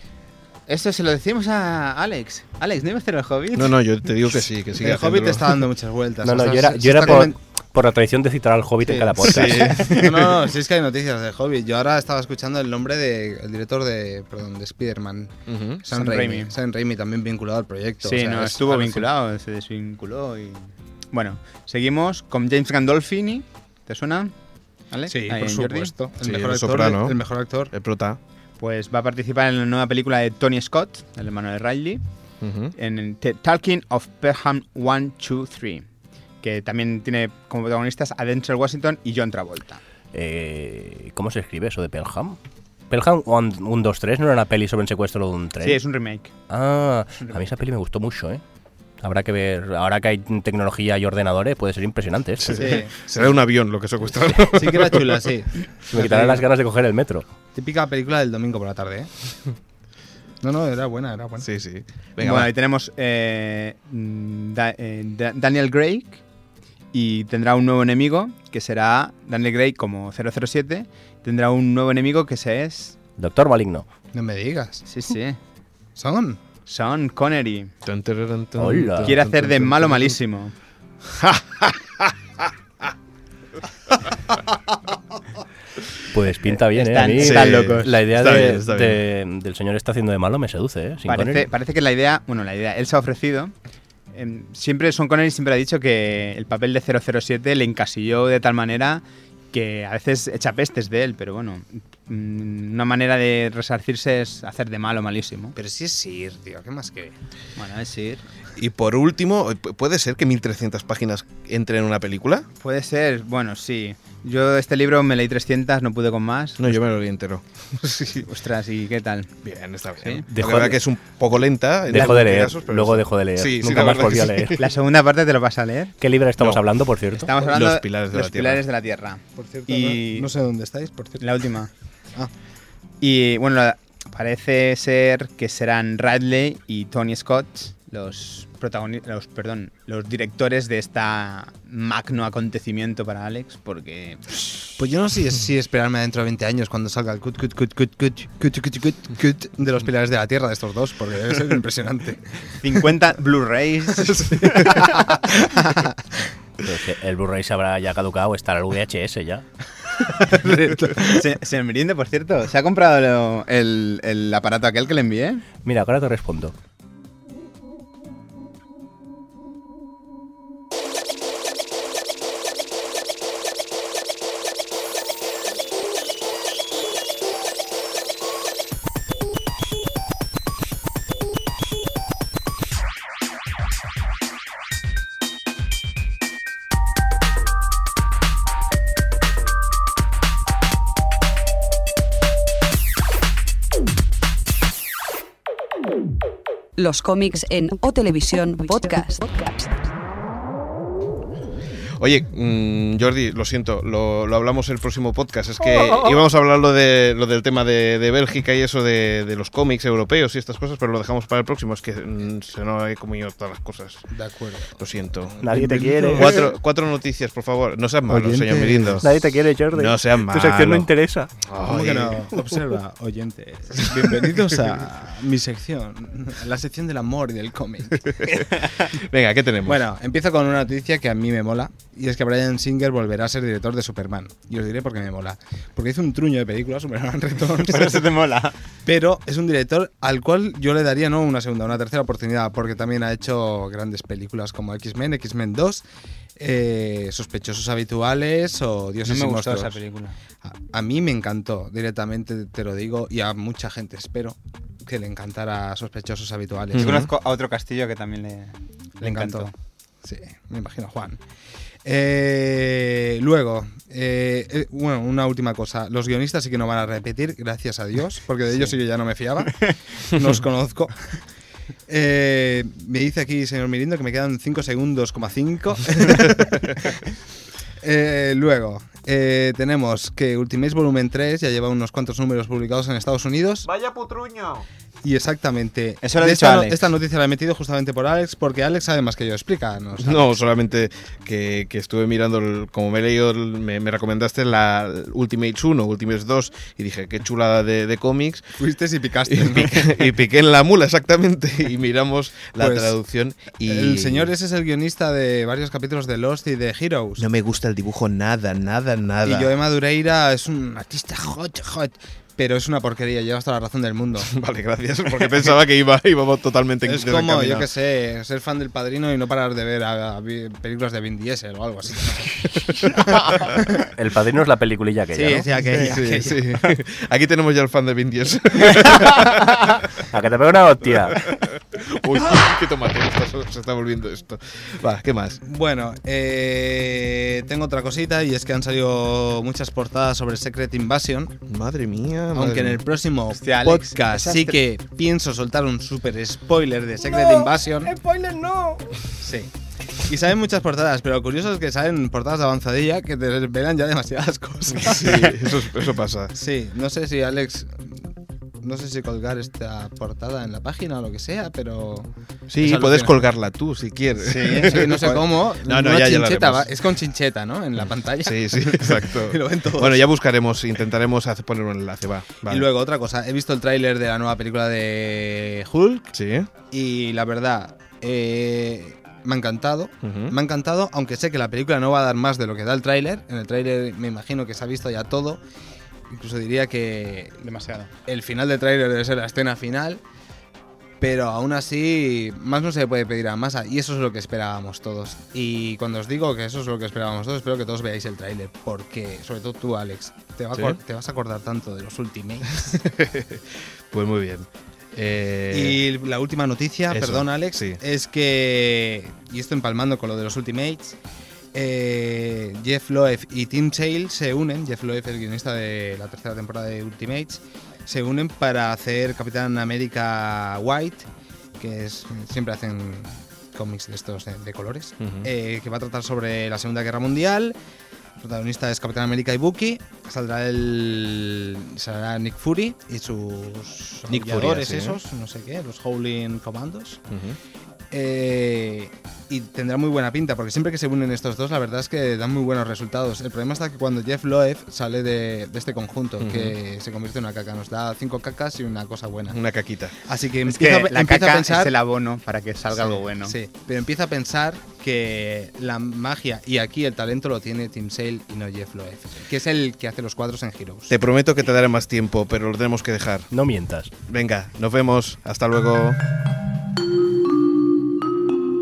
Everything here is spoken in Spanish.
Esto se lo decimos a Alex. Alex, ¿no iba a hacer el Hobbit? No, no, yo te digo que sí, que sí. el Hobbit está dando muchas vueltas. No, no, O sea, yo era, se- yo se era está por, comen- por la tradición de citar al hobbit en cada podcast. No, no, no, si es que hay noticias de Hobbit. Yo ahora estaba escuchando el nombre del director de, perdón, de Spider-Man. Sam Sam Raimi. Raimi. Sam Raimi también vinculado al proyecto. Sí, o sea, no, es estuvo alucinante. vinculado, se desvinculó y... Bueno, seguimos con James Gandolfini. ¿Te suena? ¿Vale? Sí, Ahí por en Jordi. supuesto. El, Sí, mejor el actor, soprano. el mejor actor. El prota. Pues va a participar en la nueva película de Tony Scott, el hermano de Riley, Ujú. en el The Talking of Pelham 1, 2, 3, que también tiene como protagonistas a Denzel Washington y John Travolta. Eh, ¿Cómo se escribe eso de Pelham? Pelham 1, 2, 3 no era una peli sobre un secuestro de un tren. Sí, es un remake. Ah, a mí esa peli me gustó mucho, ¿eh? Habrá que ver, ahora que hay tecnología y ordenadores, puede ser impresionante esto. Sí. Será un avión lo que secuestraron. Sí que era chula, sí. Me quitarán las ganas de coger el metro. Típica película del domingo por la tarde, ¿eh? No, no, era buena, era buena. Sí, sí. Venga, bueno, va. ahí tenemos eh, mm, Da- eh, Da- Daniel Craig y tendrá un nuevo enemigo que será Daniel Craig como 007. Tendrá un nuevo enemigo que se es. Doctor Maligno. No me digas. Sí, sí. Son. Sean Connery. Tun, tararán, tun, Hola. Ah, tun, Quiere tun, hacer de tun, malo tun. malísimo. Pues pinta bien, ¿eh? A Están- mí están locos. La idea Está de- bien, está de- del señor está haciendo de malo me seduce, ¿eh? Sin Parece, Connery. parece que la idea. Bueno, la idea. Él se ha ofrecido. Em, Siempre Sean Connery siempre ha dicho que el papel de 007 le encasilló de tal manera que a veces echa pestes de él, pero bueno, mm, una manera de resarcirse es hacer de malo malísimo. Pero sí es Sir, tío, ¿qué más que? Bueno, es ir. Y por último, eh, ¿pu- ¿puede ser que 1300 páginas entren en una película? Puede ser, bueno, sí. Yo este libro me leí 300, no pude con más. No, yo me lo leí entero. Ostras, ¿y qué tal? Bien, está bien. Dejó la verdad de- que es un poco lenta. en Dejo de algunos leer, casos, pero luego sí. dejo de leer. Sí, sí, Nunca la más verdad volví a que sí. leer. La segunda parte te lo vas a leer. ¿Qué libro estamos No. hablando, por cierto? Estamos hablando Los pilares de la los tierra. pilares de la Tierra. Por cierto, Y- no, no sé dónde estáis, por cierto. La última. Ah. Y bueno, la- parece ser que serán Radley y Tony Scott los protagonistas, los, perdón, los directores de esta magno acontecimiento para Alex, porque Pues yo no sé si esperarme dentro de 20 años cuando salga el cut, cut, cut, cut, cut, cut, cut, cut, cut de los pilares de la tierra de estos dos, porque debe ser impresionante. 50 Blu-rays. Pues el Blu-ray se habrá ya caducado, estará el VHS ya. se, se me rinde, por cierto. ¿Se ha comprado lo- el, el aparato aquel que le envié? Mira, ahora te respondo. Los cómics en O Televisión Podcast. Oye, mm, Jordi, lo siento, lo, lo hablamos en el próximo podcast. Es que íbamos a hablar lo, de, lo del tema de, de Bélgica y eso de, de los cómics europeos y estas cosas, pero lo dejamos para el próximo. Es que mm, se nos he comido todas las cosas. De acuerdo. Lo siento. Nadie te quiere. Cuatro, cuatro noticias, por favor. No seas malo, Oyentes. señor Mirindo. Nadie te quiere, Jordi. No seas Tu sección malo. no interesa. ¿Cómo Ay. que no? Observa, oyentes. Bienvenidos a mi sección, a la sección del amor y del cómic. Venga, ¿qué tenemos? Bueno, empiezo con una noticia que a mí me mola, y es que Brian Singer volverá a ser director de Superman. Y os diré por qué me mola. Porque hizo un truño de películas, Superman Returns, Por eso te mola. pero es un director al cual yo le daría no una segunda, una tercera oportunidad, porque también ha hecho grandes películas como X-Men, X-Men 2, eh, Sospechosos Habituales o Dioses y Monstruos. película. A, a mí me encantó, directamente te lo digo, y a mucha gente espero que le encantara Sospechosos Habituales. Yo Ujú. conozco a otro castillo que también le, Le encantó. encantó. Sí, me imagino, Juan. Eh, luego, eh, eh, bueno, una última cosa. Los guionistas sí que no van a repetir, gracias a Dios, porque de ellos sí que ya no me fiaba. No os conozco. Eh, me dice aquí, señor Mirindo, que me quedan 5 segundos, coma 5. Eh, luego, eh, tenemos que Ultimate Volumen 3 ya lleva unos cuantos números publicados en Estados Unidos. Vaya putruño. Y exactamente. Eso lo ha de dicho esta, no- Alex. esta noticia la he metido justamente por Alex, porque Alex sabe más que yo. Explícanos. Alex. No, solamente que, que estuve mirando, el- como me he leído, el- me, me recomendaste la Ultimates 1, Ultimates 2, y dije, qué chulada de, de cómics. Fuiste y picaste. Y, ¿no? piqué, y piqué en la mula, exactamente, y miramos la Pues, traducción. Y El señor ese es el guionista de varios capítulos de Lost y de Heroes. No me gusta el dibujo nada, nada, nada. y Joe Madureira es un artista hot, hot. Pero es una porquería, llevas toda la razón del mundo. Vale, gracias, porque pensaba que iba, íbamos totalmente Es como, yo qué sé, ser fan del padrino y no parar de ver a- a vi- películas de Vin Diesel o algo así. El padrino es la peliculilla que Sí, ¿no? sí, aquella, Sí, aquella. sí. Aquí tenemos ya el fan de Vin Diesel. A que te pega una hostia. Uy, qué tomate esto, se está volviendo esto. Va, ¿qué más? Bueno, eh, tengo otra cosita y es que han salido muchas portadas sobre Secret Invasion. Madre mía. Aunque en el próximo Hostia, Alex, podcast esas sí tre- que pienso soltar un super spoiler de Secret Invasion. ¡Spoiler no! Sí. Y salen muchas portadas, pero lo curioso es que salen portadas de avanzadilla que te revelan ya demasiadas cosas. Sí, eso, eso pasa. Sí, no sé si Alex. No sé si colgar esta portada en la página o lo que sea, pero. Sí, puedes Es alucinante. colgarla tú si quieres. Sí, no sé cómo. No, no, una ya- ya lo chincheta, haremos. va- Es con chincheta, ¿no? En la pantalla. Sí, sí, exacto. Y lo ven todos. Bueno, ya buscaremos, intentaremos hacer, poner un enlace, va. vale. Y luego, otra cosa. He visto el tráiler de la nueva película de Hulk. Sí. Y la verdad, eh, me ha encantado. Ujú. Me ha encantado, aunque sé que la película no va a dar más de lo que da el tráiler. En el tráiler me imagino que se ha visto ya todo. Incluso diría que Demasiado. el final del tráiler debe ser la escena final. Pero aún así, más no se le puede pedir a Masa. Y eso es lo que esperábamos todos. Y cuando os digo que eso es lo que esperábamos todos, espero que todos veáis el tráiler. Porque, sobre todo tú, Alex, te, va a ¿Sí? acor- te vas a acordar tanto de los Ultimates. Pues muy bien. Eh, Y la última noticia, eso, perdón Alex, sí. es que, y esto empalmando con lo de los Ultimates, eh, Jeff Loeb y Tim Sale se unen, Jeff Loeb el guionista de la tercera temporada de Ultimates, se unen para hacer Capitán América White, que es, siempre hacen cómics de estos de, de colores, Ujú. eh, que va a tratar sobre la Segunda Guerra Mundial. El protagonista es Capitán América y Bucky. Saldrá el. Saldrá Nick Fury y sus Nick Fury, ah, aulladores así, ¿eh? esos, no sé qué, los Howling Commandos. ujú. Eh, y tendrá muy buena pinta, porque siempre que se unen estos dos, la verdad es que dan muy buenos resultados. El problema está que cuando Jeff Loeb sale de, de este conjunto, Ujú. que se convierte en una caca, nos da cinco cacas y una cosa buena. Una caquita. Así que Es empiezo, que a- la empiezo caca a pensar es el abono para que salga Sí, algo bueno. Sí, pero empieza a pensar que la magia y aquí el talento lo tiene Tim Sale y no Jeff Loeb, que es el que hace los cuadros en Heroes. Te prometo que te daré más tiempo, pero lo tenemos que dejar. No mientas. Venga, nos vemos. Hasta luego.